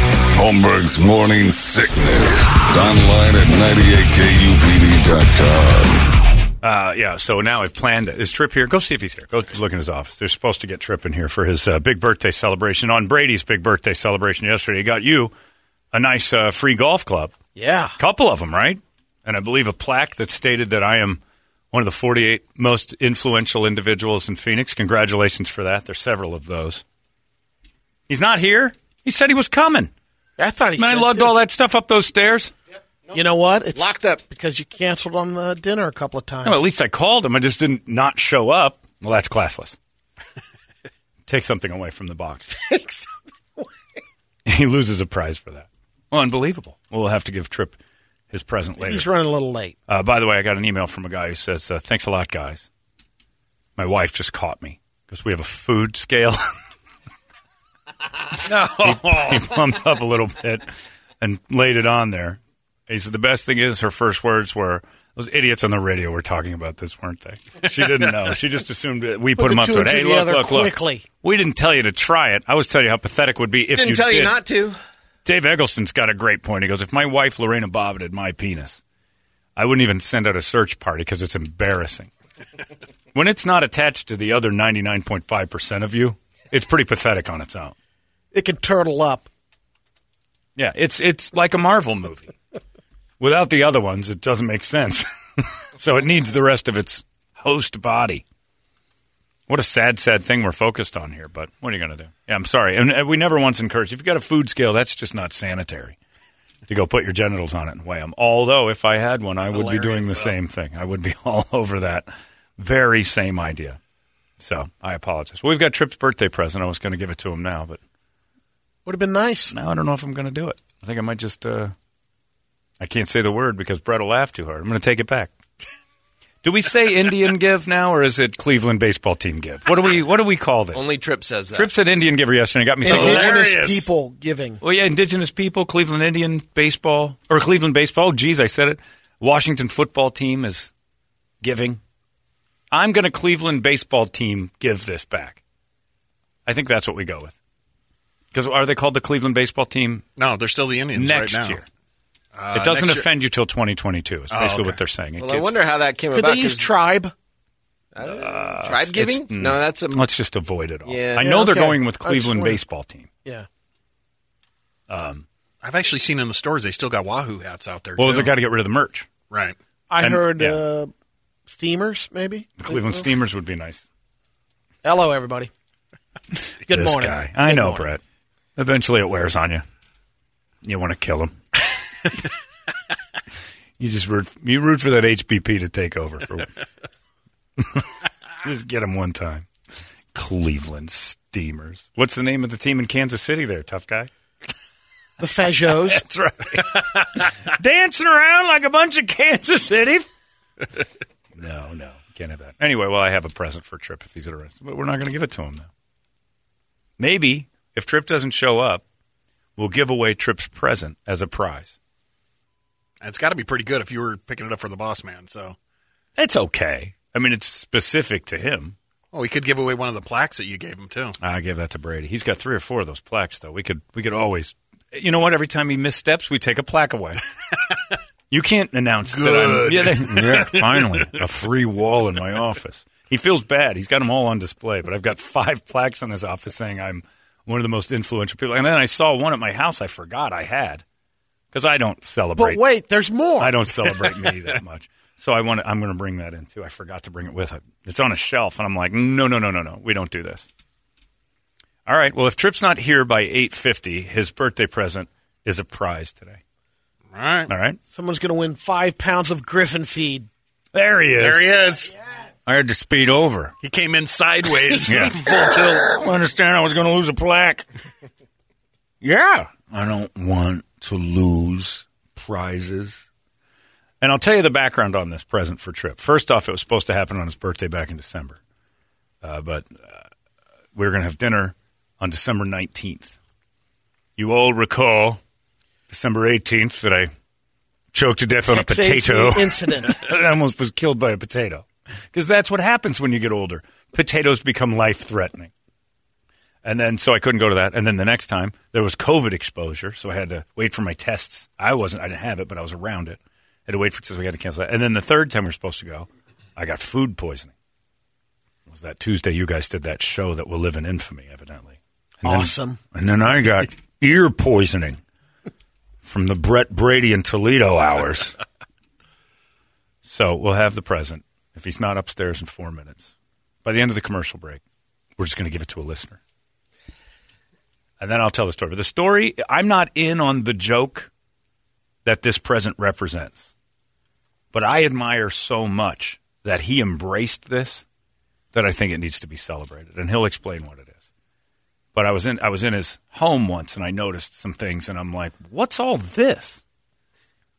Holmberg's Morning Sickness. Online at 98kupd.com. Uh, yeah, so now I've planned his Trip here? Go see if he's here. Go look in his office. They're supposed to get Trip in here for his uh, big birthday celebration. On Brady's big birthday celebration yesterday, he got you a nice uh, free golf club. Yeah. couple of them, right? And I believe a plaque that stated that I am one of the 48 most influential individuals in Phoenix. Congratulations for that. There's several of those. He's not here. He said he was coming. I thought he Man, I lugged too. all that stuff up those stairs. You know what? It's Locked up. because you canceled on the dinner a couple of times. No, at least I called him. I just didn't not show up. Well, that's classless. Take something away from the box. he loses a prize for that. Well, unbelievable. We'll have to give Trip his present later. He's running a little late. Uh, by the way, I got an email from a guy who says, uh, "Thanks a lot, guys." My wife just caught me because we have a food scale. he pumped up a little bit and laid it on there. He said the best thing is her first words were, "Those idiots on the radio were talking about this, weren't they?" She didn't know. She just assumed that we put, Put them up to it. Hey, two look, together look, look. We didn't tell you to try it. I was telling you how pathetic it would be if Didn't you tell did. you not to. Dave Eggleston's got a great point. He goes, if my wife Lorena Bobbitt had my penis, I wouldn't even send out a search party because it's embarrassing. when it's not attached to the other 99.5% of you, it's pretty pathetic on its own. It can turtle up. Yeah, it's it's like a Marvel movie. Without the other ones, it doesn't make sense. so it needs the rest of its host body. What a sad, sad thing we're focused on here. But what are you going to do? Yeah, I'm sorry. And we never once encouraged. If you've got a food scale, that's just not sanitary to go put your genitals on it and weigh them. Although, if I had one, I would be doing the though. same thing. I would be all over that very same idea. So I apologize. Well, we've got Trip's birthday present. I was going to give it to him now, but Would have been nice. now I don't know if I'm going to do it. I think I might just. Uh, I can't say the word because Brett will laugh too hard. I'm going to take it back. do we say Indian give now, or is it Cleveland baseball team give? What do we What do we call this? Only Trip says that. Trip said Indian giver yesterday. Got me thinking. Indigenous hilarious. people giving. Well, yeah, indigenous people, Cleveland Indian baseball or Cleveland baseball. Oh, geez, I said it. Washington football team is giving. I'm going to Cleveland baseball team give this back. I think that's what we go with. Because are they called the Cleveland baseball team No, they're still the Indians next right now. year? Uh, it doesn't next year- offend you till 2022. Is Oh, basically okay. what they're saying. It well, I wonder how that came Could about. Could they use tribe? uh, tribe giving? mm. no, that's a. Let's just avoid it all. Yeah. I Yeah, know they're going with Cleveland baseball team. Yeah. Um, I've actually seen in the stores they still got Wahoo hats out there. Well, too. they got to get rid of the merch. right. I And- heard yeah. uh, steamers, maybe. The Cleveland Steamers would be nice. Hello, everybody. Good this morning. guy. I Good know, morning. Brett. Eventually, it wears on you. You want to kill him. you just root. You root for that HBP to take over. For just get him one time. Cleveland Steamers. What's the name of the team in Kansas City? There, tough guy. The Fajos. That's right. Dancing around like a bunch of Kansas City. no, no, can't have that. Anyway, well, I have a present for Trip if he's interested, but we're not going to give it to him though. Maybe if Trip doesn't show up, we'll give away Trip's present as a prize. It's got to be pretty good if you were picking it up for the boss man. So, It's okay. I mean, it's specific to him. oh, we could give away one of the plaques that you gave him too. I gave that to Brady. He's got three or four of those plaques, though. We could, we could always, you know what? Every time he missteps, we take a plaque away. you can't announce that I'm. Yeah, they- yeah, finally, a free wall in my office. He feels bad. He's got them all on display, but I've got five plaques in his office saying I'm one of the most influential people. And then I saw one at my house I forgot I had because I don't celebrate. But celebrate. wait, there's more. I don't celebrate me that much. So I want. To, I'm going to bring that in too. I forgot to bring it with it. It's on a shelf, and I'm like, no, no, no, no, no. We don't do this. All right. Well, if Trip's not here by 8:50, his birthday present is a prize today. All right. All right. Someone's going to win five pounds of Griffin feed. There he is. There he is. I had to speed over. He came in sideways. Yeah. Full tilt. I understand I was going to lose a plaque. yeah. I don't want to lose prizes. And I'll tell you the background on this present for Trip. First off, it was supposed to happen on his birthday back in December. Uh, but uh, we were going to have dinner on December 19th. You all recall December 18th that I choked to death on a potato. Incident. I almost was killed by a potato. Because that's what happens when you get older. Potatoes become life threatening. And then, so I couldn't go to that. And then the next time, there was COVID exposure, so I had to wait for my tests. I wasn't, I didn't have it, but I was around it. I had to wait for so we had to cancel that. And then the third time we were supposed to go, I got food poisoning. It was that Tuesday you guys did that show that will live in infamy, evidently. And then- Awesome. and then I got ear poisoning from the Brett Brady and Toledo hours. so we'll have the present if he's not upstairs in four minutes. By the end of the commercial break, we're just going to give it to a listener. And then I'll tell the story. But the story, I'm not in on the joke that this present represents. But I admire so much that he embraced this that I think it needs to be celebrated. And he'll explain what it is but I was in I was in his home once and I noticed some things and I'm like, "What's all this?"